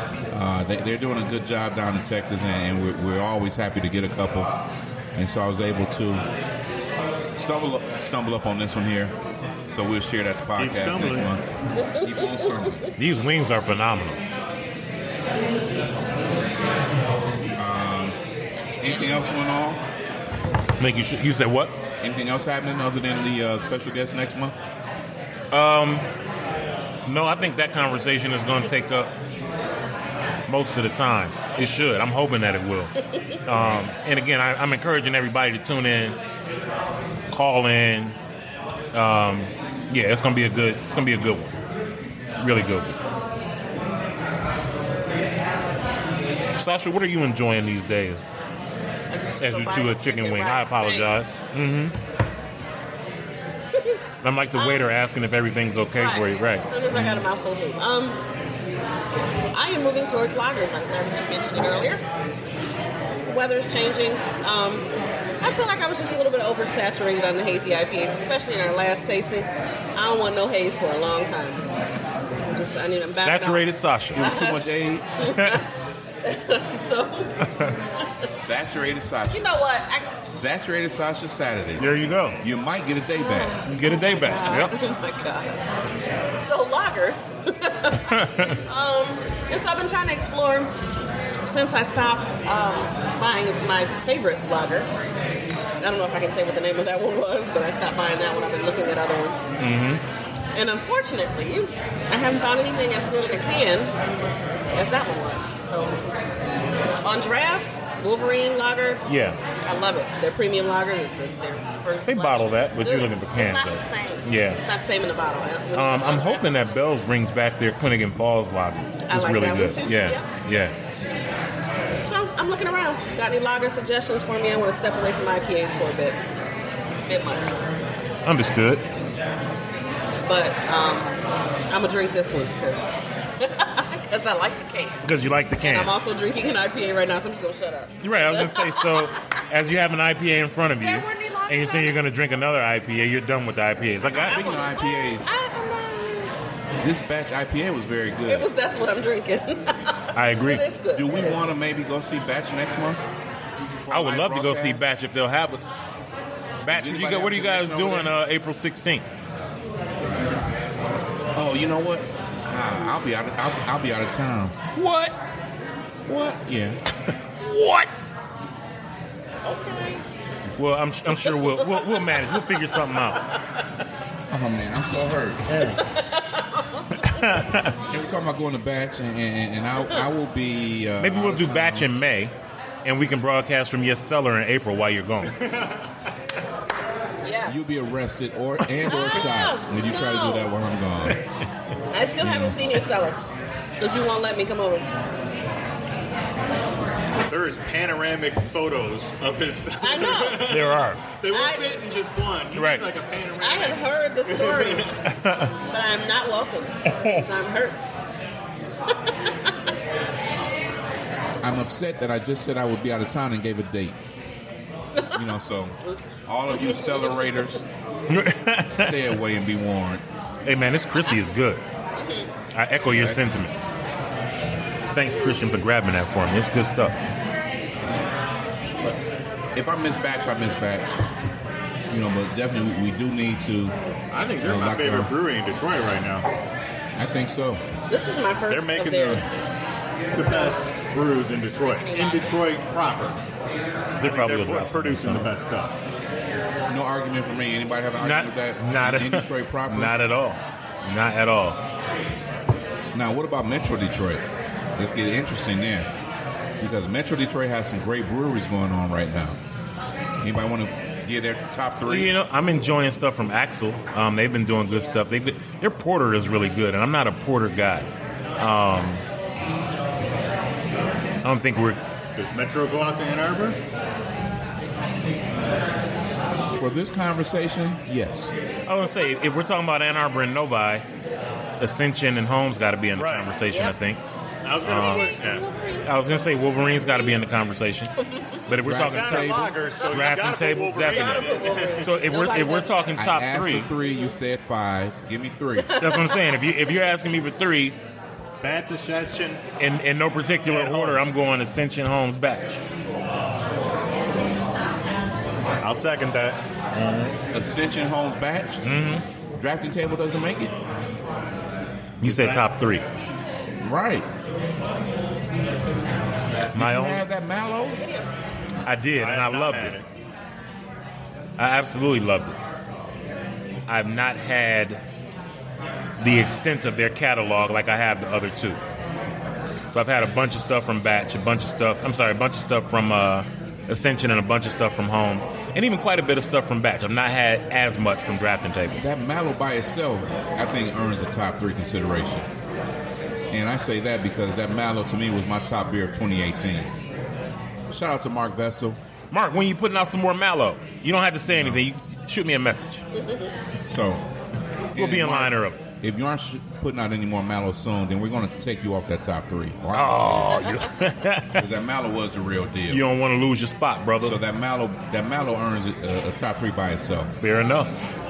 uh, they, they're doing a good job down in Texas, and, and we're, we're always happy to get a couple. And so I was able to stumble up, stumble up on this one here. So we'll share that to podcast stumbling. next month. Keep on stumbling. These wings are phenomenal. Um, Anything else going on? Make you sure, you said what? Anything else happening other than the uh, special guest next month? Um, No, I think that conversation is going to take up most of the time. It should. I'm hoping that it will. Um, and again, I, I'm encouraging everybody to tune in, call in, um, Yeah, it's gonna be a good. It's gonna be a good one. Really good one. Sasha, what are you enjoying these days I just as took you bite chew a of chicken wing? right. I apologize. hmm I'm like the waiter asking if everything's okay Thanks. for you, right? As soon as I got a mouthful of food. Um, I am moving towards lagers. I I mentioned it earlier. Weather's changing. Um, I feel like I was just a little bit oversaturated on the hazy IPAs, especially in our last tasting. I don't want no haze for a long time. I'm just, I need, I'm backing off. Saturated Sasha. Too much age. So, Saturated you Sasha. know what? I, Saturated Sasha Saturday. There you go. You might get a day back. You get a day back. Yep. Oh my god. So loggers. um, and so I've been trying to explore since I stopped um, buying my favorite lager. I don't know if I can say what the name of that one was, but I stopped buying that one. I've been looking at other ones. Mm-hmm. And unfortunately, I haven't found anything as good in a can as that one was. So on draft, Wolverine lager, Yeah. I love it. Their premium lager, their, their first. They selection. bottle that, but you look at the It's not cans, the though. same. Yeah. it's not the same in the bottle. Um, I'm hoping that Bell's brings back their Clinigan Falls lobby. It's I like really that one good. too. Yeah, yeah. So I'm looking around. Got any lager suggestions for me? I want to step away from IPAs for a bit, bit much. Understood. But um, I'm gonna drink this one because I like the can. Because you like the can. I'm also drinking an IPA right now, so I'm just gonna shut up. You're right. I was gonna say so. As you have an IPA in front of you, There weren't any and you're saying you're gonna drink another IPA, you're done with the IPAs. Like I, Speaking of Well, IPAs, I, this batch IPA was very i it good. was that's what I'm drinking. I agree. it's good. Do we It is want to maybe go see Batch next month? For I would live love to go broadcast? see Batch if they'll have us. Batch, Does what, you anybody got, what are you have guys connection over doing? there? Uh, April 16th. Oh, you know what? Ah, I'll be out. Of, I'll, I'll be out of town. What? What? Yeah. What? Okay. Well, I'm, I'm sure we'll, we'll we'll manage. We'll figure something out. Oh man, I'm so hurt. Every time I go in the batch, and, and, and I, I will be. Uh, Maybe out we'll of do town. Batch in May, and we can broadcast from your cellar in April while you're gone. Yes. You'll be arrested or and or shot when you try to No. do that while I'm gone. I still haven't seen your cellar because you won't let me come over. There is panoramic photos of his. I know. There are. They won't I- fit in just one. You Right. need like a panoramic. I have heard the stories, but I'm not welcome. So I'm hurt. I'm upset that I just said I would be out of town and gave a date. You know, so all of you accelerators, stay away and be warned. Hey man, this Chrissy is good. I echo your sentiments. Thanks, Christian, for grabbing that for me. It's good stuff. If I miss batch, I miss batch. You know, but definitely we, we do need to. I think they're No, my not favorite gonna- brewery in Detroit right now. I think so. This is my first They're making of theirs. the best brews in Oh Detroit. In Detroit proper. They're probably They're gonna drop producing the something. best stuff. No argument for me. Anybody have an Not, argument with that? not, in Detroit proper. not at all. Not at all. Now, what about Metro Detroit? Let's get interesting there because Metro Detroit has some great breweries going on right now. Anybody want to get their top three? You know, I'm enjoying stuff from Axel. Um, they've been doing good stuff. They've been, their porter is really good, and I'm not a porter guy. Um, I don't think we're. Does Metro go out to Ann Arbor? For this conversation, yes. I was gonna say if we're talking about Ann Arbor and Novi, Ascension and Holmes got to be in the Right. conversation. I think. Um, I was gonna put yeah. I was gonna say Wolverine's got to be in the conversation, but if we're Draft talking Got a table, lager, so you drafting gotta put table, Wolverine. definitely. Wolverine. So if we're Nobody if we're does talking that. top I asked three, for three. You said five. Give me three. that's what I'm saying. If you if you're asking me for three Bad suggestion. in, in no particular And order, I'm going Ascension, Holmes, Batch. I'll second that. Uh-huh. Ascension Homes Batch. Mm-hmm. Drafting table doesn't make it. You said top three. Right. My You own, have that mallow. I did, and I have not loved had it. I absolutely loved it. I've not had the extent of their catalog like I have the other two. So I've had a bunch of stuff from Batch, a bunch of stuff. I'm sorry, a bunch of stuff from uh, Ascension and a bunch of stuff from Holmes, and even quite a bit of stuff from Batch. I've not had as much from Drafting Table. That mallow by itself, I think, earns a top three consideration. And I say that because that mallow to me was my top beer of 2018. Shout out to Mark Vessel. Mark, when you putting out some more Mallow, you don't have to say anything. You shoot me a message. So We'll be in and Mark, line early. If you aren't sh- putting out any more mallow soon, then we're going to take you off that top three. Oh, you, because that mallow was the real deal. you don't want to lose your spot, brother. So that mallow, that mallow earns a, a top three by itself. Fair enough.